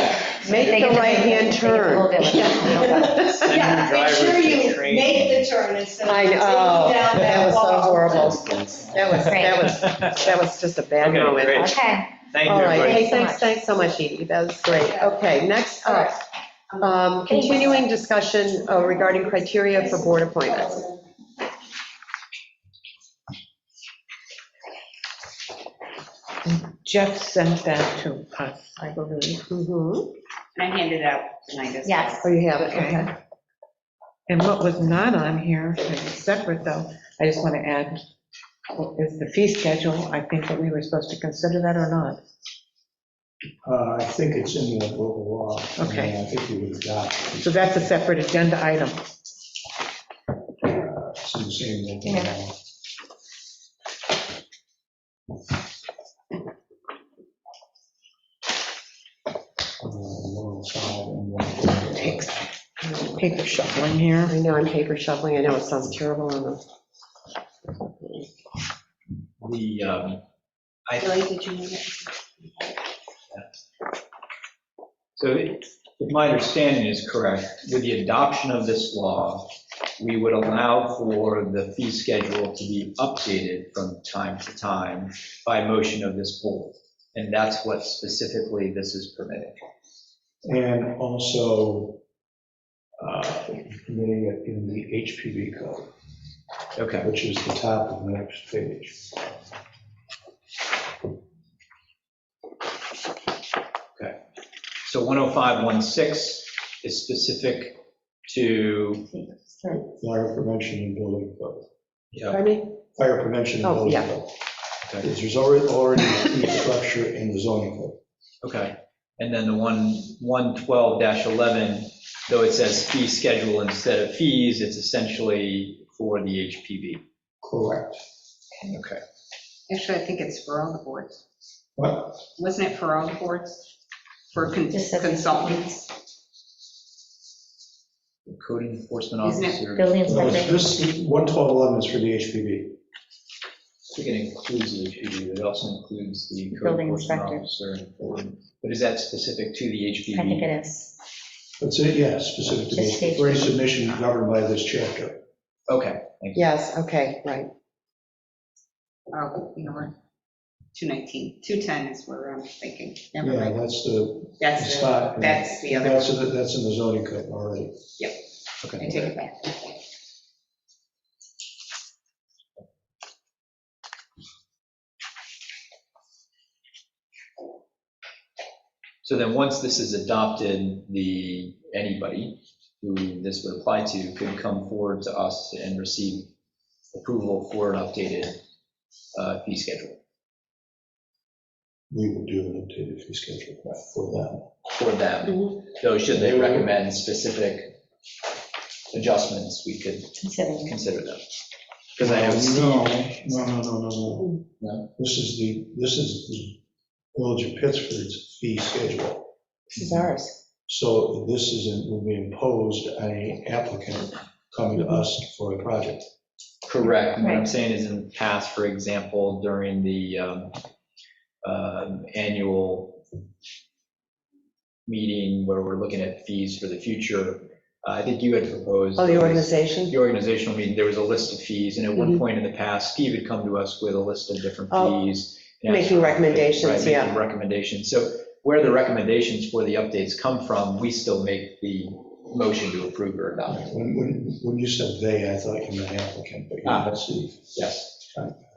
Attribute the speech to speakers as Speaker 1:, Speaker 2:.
Speaker 1: make
Speaker 2: They get
Speaker 1: the
Speaker 2: the-
Speaker 1: right-hand
Speaker 2: they get the whole
Speaker 1: turn.
Speaker 2: village.
Speaker 3: Yeah, make sure you
Speaker 4: Drivers,
Speaker 3: make the turn instead of
Speaker 1: I
Speaker 3: taking
Speaker 1: know,
Speaker 3: down
Speaker 1: that was so
Speaker 3: wall.
Speaker 1: horrible. That was, that was,
Speaker 4: That
Speaker 1: that was just a bad
Speaker 4: Okay,
Speaker 1: moment.
Speaker 4: great.
Speaker 2: Okay,
Speaker 4: Thank you,
Speaker 1: All right,
Speaker 4: everybody.
Speaker 1: hey, thanks, thanks so much, Edie, that was great. Okay, next up, um, continuing discussion uh, regarding criteria for board appointments.
Speaker 5: Jeff sent that to us, I believe.
Speaker 1: Mhm.
Speaker 6: I handed it out tonight. as well.
Speaker 2: yes.
Speaker 1: Oh, you have it, okay.
Speaker 5: And what was not on here, which is separate though, I just want to add, is the fee schedule, I think that we were supposed to consider that or not.
Speaker 7: Uh, I think it's in the local law. I mean,
Speaker 5: Okay.
Speaker 7: I think we would adopt it
Speaker 5: So that's a separate agenda item.
Speaker 7: uh, it's in the same local law. Uh, 105 and 104.
Speaker 5: Takes paper shuffling here.
Speaker 1: I know, I'm paper shoveling, I know it sounds terrible on the,
Speaker 4: The, um, I,
Speaker 6: Billy, did you need it?
Speaker 4: so if my understanding is correct, with the adoption of this law, we would allow for the fee schedule to be updated from time to time by motion of this board. And that's what specifically this is permitting.
Speaker 7: And also, uh, permitting it in the HPV code,
Speaker 4: Okay,
Speaker 7: which is the top of the next page.
Speaker 4: so 10516 is specific to,
Speaker 7: Fire prevention and building code.
Speaker 4: you know,
Speaker 1: pardon me?
Speaker 7: Fire prevention and
Speaker 1: Oh,
Speaker 7: building
Speaker 1: yeah.
Speaker 7: code. Because there's already, already a fee structure in the zoning code.
Speaker 4: Okay, and then the one, 112-11, though it says fee schedule instead of fees, it's essentially for the HPV.
Speaker 7: Correct.
Speaker 4: Okay.
Speaker 6: Actually, I think it's for all the boards.
Speaker 7: What?
Speaker 6: Wasn't it for all the boards? For con-
Speaker 2: Just said-
Speaker 6: consultants?
Speaker 4: Code enforcement
Speaker 6: Isn't it
Speaker 4: officer,
Speaker 2: Building
Speaker 7: Well,
Speaker 2: inspector.
Speaker 7: This, 11211 is for the HPV.
Speaker 4: I think it includes the HPV, but it also includes the code
Speaker 2: Building
Speaker 4: enforcement officer.
Speaker 2: inspector.
Speaker 4: But is that specific to the HPV?
Speaker 2: I think it is.
Speaker 7: That's it, yeah, specific to the
Speaker 2: Just
Speaker 7: HPV. For any submission governed by this chapter.
Speaker 4: Okay,
Speaker 1: Yes, okay, right.
Speaker 6: Oh, you know what? 219, 210 is where I'm thinking. Never
Speaker 7: Yeah,
Speaker 6: mind.
Speaker 7: that's the,
Speaker 6: That's, the-
Speaker 7: Spot.
Speaker 6: that's the other
Speaker 7: that's,
Speaker 6: one.
Speaker 7: in the- that's in the zoning code already.
Speaker 6: I
Speaker 4: okay.
Speaker 6: take it back.
Speaker 4: So then, once this is adopted, the, anybody who this would apply to could come forward to us and receive approval for an updated uh, fee schedule
Speaker 7: We will do an updated fee schedule for
Speaker 4: for
Speaker 1: Mm-hmm.
Speaker 4: them. Though should they recommend specific adjustments, we could
Speaker 2: Considering.
Speaker 4: consider them.
Speaker 7: them.
Speaker 4: Because I know
Speaker 7: No,
Speaker 4: Steve,
Speaker 7: no, no, no, no, no.
Speaker 4: No?
Speaker 7: This is the, this is the Village of Pittsford's fee schedule.
Speaker 1: This is ours.
Speaker 7: So this is, will be imposed on an applicant coming to us for a project.
Speaker 4: correct, what I'm
Speaker 2: Right.
Speaker 4: saying is in the past, for example, during the um, um, annual meeting where we're looking at fees for the future, uh, I think you had proposed.
Speaker 1: Oh, the
Speaker 4: those-
Speaker 1: organization?
Speaker 4: the organizational meeting, there was a list of fees, and at one
Speaker 1: Mhm.
Speaker 4: point in the past, Steve had come to us with a list of different
Speaker 1: Oh,
Speaker 4: fees. and asked
Speaker 1: making
Speaker 4: for-
Speaker 1: recommendations,
Speaker 4: right, making
Speaker 1: yeah.
Speaker 4: Recommendations, so where the recommendations for the updates come from, we still make the motion to approve or adopt,
Speaker 7: When, when, when you said they, I thought you meant applicant, but you're not Steve.
Speaker 4: yes.